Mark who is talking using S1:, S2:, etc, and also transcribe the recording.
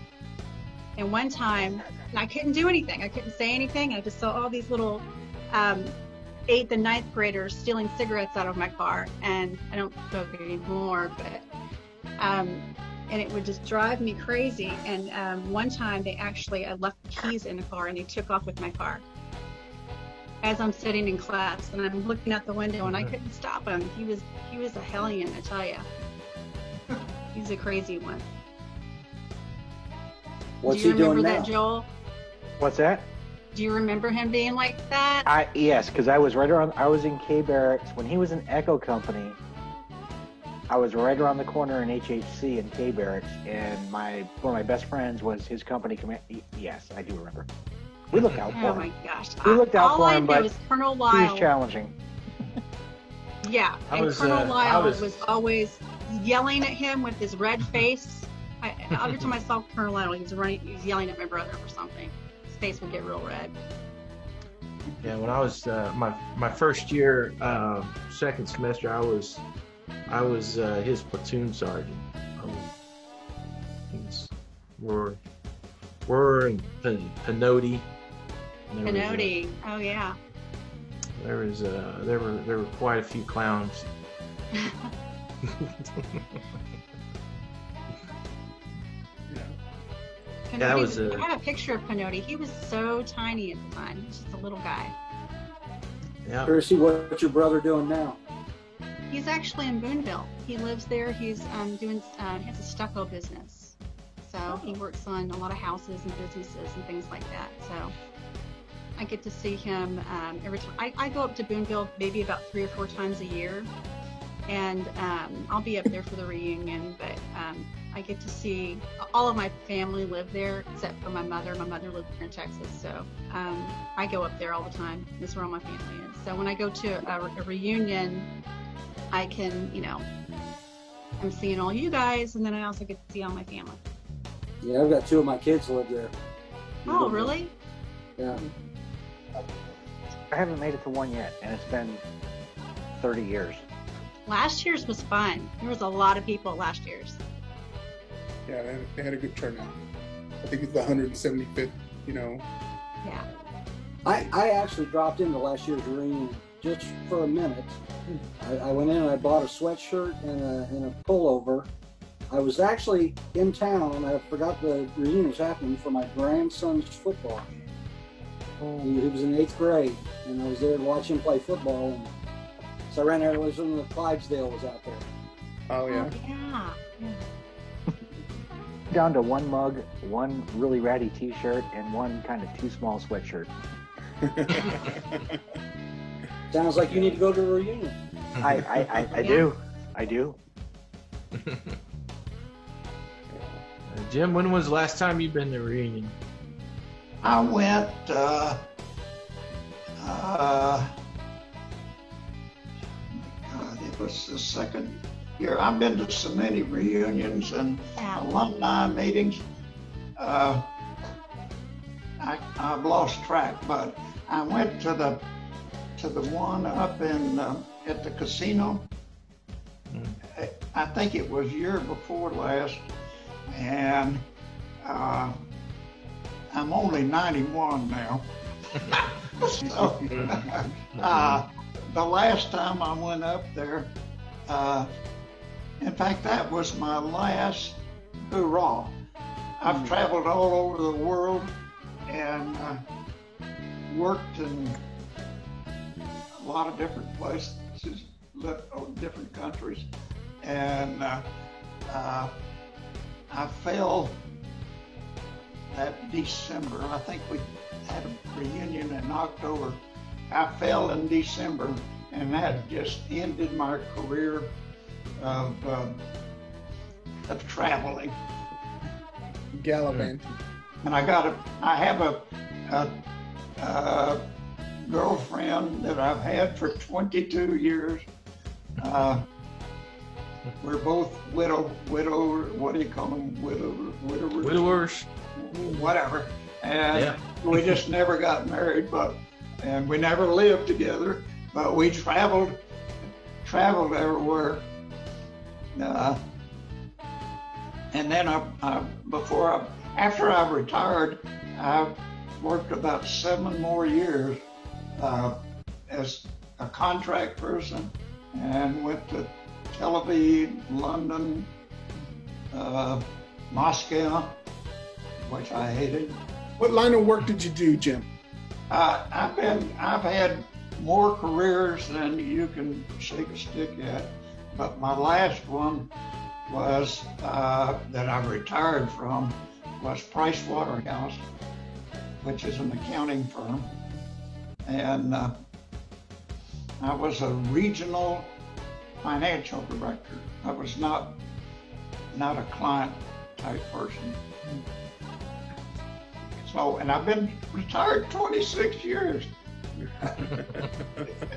S1: And one time, I couldn't do anything. I couldn't say anything. I just saw all these little um, eighth and ninth graders stealing cigarettes out of my car, and I don't smoke anymore, but um, and it would just drive me crazy. And um, one time, they actually I left the keys in the car, and they took off with my car. As I'm sitting in class, and I'm looking out the window, and I couldn't stop him. He was he was a hellion, I tell you. He's a crazy one.
S2: What's
S1: Do you
S2: he doing
S1: remember
S2: now?
S1: that, Joel?
S3: What's that?
S1: Do you remember him being like that?
S3: I yes, because I was right around. I was in K Barracks when he was in Echo Company. I was right around the corner in HHC in K Barracks, and my one of my best friends was his company command. Yes, I do remember. We looked out for
S1: Oh
S3: him.
S1: my gosh!
S3: We looked out
S1: All
S3: for
S1: I
S3: him, but
S1: is Colonel
S3: He
S1: Lyle.
S3: was challenging.
S1: Yeah,
S4: I
S1: and
S4: was,
S1: Colonel
S4: uh,
S1: Lyle
S4: was-
S1: was... always yelling at him with his red face. I, every time I saw Colonel Lyle, he was running, he was yelling at my brother or something. His face would get real red.
S4: Yeah, when I was uh, my my first year, uh, second semester, I was I was uh, his platoon sergeant. Um, he was, we're we're in Pen- Penote. and there was, uh,
S1: Pinotti. Oh yeah.
S4: There was uh, there were there were quite a few clowns.
S1: Pinotti
S4: that was
S1: was-
S4: a-
S1: I have a picture of Pinotti. He was so tiny at the time. He was just a little guy.
S4: yeah.
S2: Percy, what's your brother doing now?
S1: He's actually in Boonville. He lives there. He's um, doing uh, he has a stucco business, so he works on a lot of houses and businesses and things like that. So I get to see him um, every time. I, I go up to Boonville maybe about three or four times a year, and um, I'll be up there for the reunion. But um, I get to see all of my family live there except for my mother. My mother lives here in Texas, so um, I go up there all the time. That's where all my family is. So when I go to a, a reunion. I can, you know, I'm seeing all you guys, and then I also get to see all my family.
S2: Yeah, I've got two of my kids live there.
S1: Oh, really?
S2: Yeah.
S3: I haven't made it to one yet, and it's been 30 years.
S1: Last year's was fun. There was a lot of people last year's.
S5: Yeah, they had, they had a good turnout. I think it's the 175th, you know.
S1: Yeah.
S2: I, I actually dropped into last year's reunion just for a minute. I, I went in and I bought a sweatshirt and a, and a pullover. I was actually in town. I forgot the reunion was happening for my grandson's football game. He, he was in eighth grade, and I was there to watch him play football. And so I ran there. It was when the Clydesdale was out there.
S5: Oh yeah.
S1: Yeah. yeah.
S3: Down to one mug, one really ratty T-shirt, and one kind of too small sweatshirt.
S2: Sounds like you need to go to a reunion.
S3: I, I, I, I
S1: Yeah.
S3: do. I do.
S4: Uh, Jim, when was the last time you've been to a reunion?
S6: I went, uh, uh, God, it was the second, year. I've been to so many reunions and alumni meetings. Uh, I, I've lost track, but I went to the to the one up in uh, at the casino. I- I think it was year before last, and uh, I'm only 91 now. so, uh, the last time I went up there, uh, in fact, that was my last hurrah. I've traveled all over the world and uh, worked in a lot of different places, lived in different countries, and uh, uh, I fell that December. I think we had a reunion in October. I fell in December, and that just ended my career of uh, of traveling.
S5: Gallivanting.
S6: And I got a, I have a, a, a girlfriend that I've had for 22 years. Uh, we're both widow, widow, what do you call them? Widow, widowers,
S4: Widowers.
S6: Whatever. And
S4: Yeah.
S6: we just never got married, but, and we never lived together, but we traveled, traveled everywhere. Uh, and then I, I before I, after I retired, I worked about seven more years uh, as a contract person and went to Tel Aviv, London, uh, Moscow, which I hated.
S5: What line of work did you do, Jim?
S6: Uh, I've been, I've had more careers than you can shake a stick at, but my last one was uh, that I retired from was Price Waterhouse, which is an accounting firm, and uh, I was a regional financial director. I was not not a client type person. So, and I've been retired 26 years.